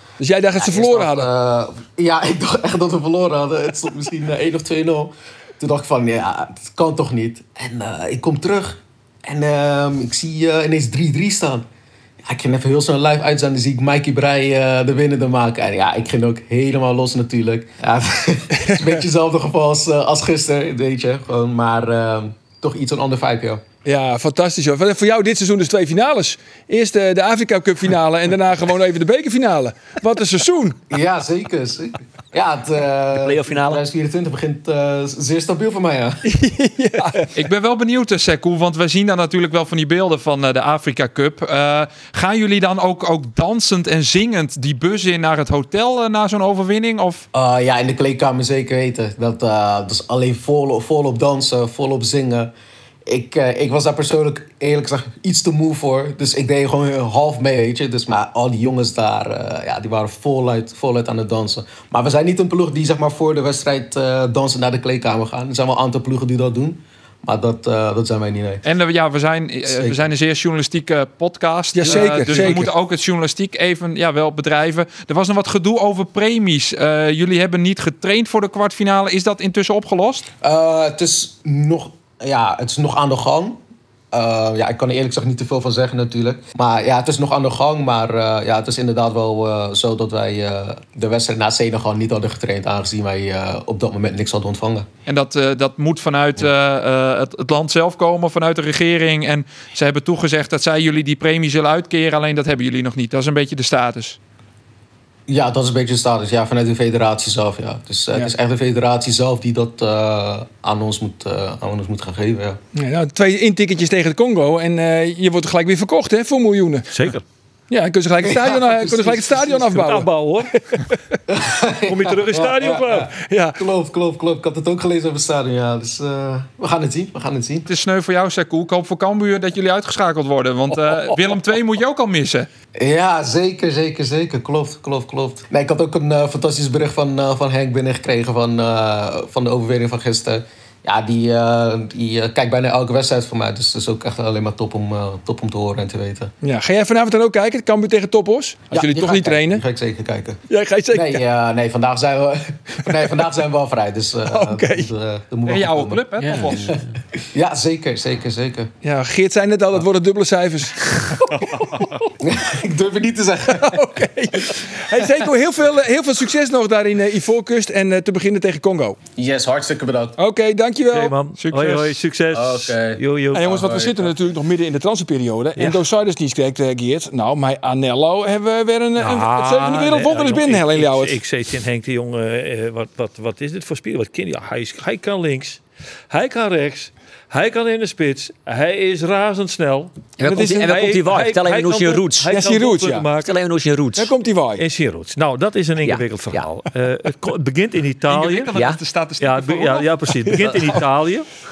Dus jij dacht dat ze verloren hadden? Eh, ja, ik dacht echt dat we verloren hadden. Het stond misschien eh, 1 of 2-0. Toen dacht ik van, ja, het kan toch niet. En eh, ik kom terug. En ehm, ik zie eh, ineens 3-3 staan. Ja, ik ging even heel snel live uitzenden. Dan zie ik Mikey Brei eh, de winnende maken. En ja, ik ging ook helemaal los natuurlijk. Ja, het is een beetje hetzelfde geval als, eh, als gisteren, weet je. Gewoon, maar ehm, toch iets een ander vibe, joh. Ja, fantastisch. Hoor. Voor jou dit seizoen dus twee finales. Eerst eh, de Afrika Cup finale en daarna gewoon even de bekerfinale. Wat een seizoen. Ja, zeker. zeker. Ja, het eh playoff finale. 2024 begint eh, zeer stabiel voor mij, ja. Ik ben wel benieuwd, eh, Sekou, want we zien dan natuurlijk wel van die beelden van eh, de Afrika Cup. Eh, gaan jullie dan ook, ook dansend en zingend die bus in naar het hotel eh, na zo'n overwinning? Of Eh, ja, in de kleedkamer zeker weten. Dat, eh, dat is alleen volop, volop dansen, volop zingen. Ik, eh, ik was daar persoonlijk eerlijk gezegd iets te moe voor. Dus ik deed gewoon half mee, weet je. Dus, maar al die jongens daar, eh, ja, die waren voluit, voluit aan het dansen. Maar we zijn niet een ploeg die zeg maar, voor de wedstrijd eh, dansen naar de kleedkamer gaan. Er zijn wel een aantal ploegen die dat doen. Maar dat, eh, dat zijn wij niet, nee. En eh, ja, we zijn, eh, we Zeker. zijn een zeer journalistieke podcast. Ja, Eh, zeker, dus zeker. we moeten ook het journalistiek even ja, wel bedrijven. Er was nog wat gedoe over premies. Eh, jullie hebben niet getraind voor de kwartfinale. Is dat intussen opgelost? Eh, het, is nog, ja, het is nog aan de gang. Eh, ja, ik kan er eerlijk gezegd niet te veel van zeggen natuurlijk. Maar ja, het is nog aan de gang. Maar eh, ja, het is inderdaad wel eh, zo dat wij eh, de wedstrijd na Senegal niet hadden getraind. Aangezien wij eh, op dat moment niks hadden ontvangen. En dat, eh, dat moet vanuit eh, eh, het, het land zelf komen, vanuit de regering. En ze hebben toegezegd dat zij jullie die premie zullen uitkeren. Alleen dat hebben jullie nog niet. Dat is een beetje de status. Ja, dat is een beetje de status. Ja, vanuit de federatie zelf. Ja. Dus eh, Ja. het is echt de federatie zelf die dat eh, aan, ons moet, eh, aan ons moet gaan geven. Ja. Ja, nou, twee intikketjes tegen het Congo en eh, je wordt gelijk weer verkocht hè, voor miljoenen. Zeker. Ja, dan kunnen ze gelijk het stadion, Ja, eh, kunnen ze gelijk het stadion afbouwen. Afbouwen hoor. Kom je terug in het stadion klaar. Ja. Klopt, klopt, klopt. Ik had het ook gelezen over het stadion. Ja. Dus eh, we gaan het zien. We gaan het zien. Het is sneu voor jou, Sekou. Ik hoop voor Cambuur dat jullie uitgeschakeld worden. Want Oh. eh, Willem II moet je ook al missen. Ja, zeker, zeker, zeker. Klopt, klopt, klopt. Nee, ik had ook een eh, fantastisch bericht van, eh, van Henk binnengekregen van, eh, van de overwinning van gisteren. Ja, die, eh, die eh, kijkt bijna elke wedstrijd voor mij. Dus dat is ook echt alleen maar top om, eh, top om te horen en te weten. Ja, ga jij vanavond dan ook kijken? Het Cambuur tegen Topos. Als Ja, jullie die toch ga niet ik kijken. trainen. Die ga ik zeker kijken. Ja, ga je zeker Nee, kijken. eh, nee, vandaag zijn we, nee, vandaag zijn we wel vrij. Dus, eh Oké. dat, eh, dat moet Tegen wel je goed oude komen. club, hè? Nou, Topos? Ja, zeker, zeker, zeker. Ja, Geert zei net al, dat worden dubbele cijfers. ik durf het niet te zeggen. Oké. Hey, Zeko, heel veel, eh, heel veel succes nog daar in eh, Ivoorkust en eh, te beginnen tegen Congo. Yes, hartstikke bedankt. Oké, dankjewel. Oké man. Succes. Hoi hoi, succes. Oké. Yo, yo. En jongens, want we zitten natuurlijk nog midden in de transferperiode. En Dosidus niet krijgt, eh, Geert. Nou, maar Anello hebben we weer een, een, het zevende wereldwonder is binnen, Helen Ah, nou, Ik, Jouwert. ik zei tegen Henk de Jong, eh, eh, wat, wat, wat is dit voor speler? Wat kind, ja, hij, is- hij kan links, hij kan rechts, hij kan in de spits, hij is razendsnel. En waar Dat is komt die- een- en waar Hij- komt die waard? hij- Vertel hij even hoe kan je doel- roots. hij Ja, kan zijn roots, doelpunten ja. maken. Vertel even hoe je Daar roots. komt die waai. En zijn roots. Nou, dat is een ingewikkeld ja. verhaal. Eh, het, ko- het begint in Italië. Ingewikkelder Ja. dan de statistieken Ja, het be- van ja, ja, precies. Het begint in Italië.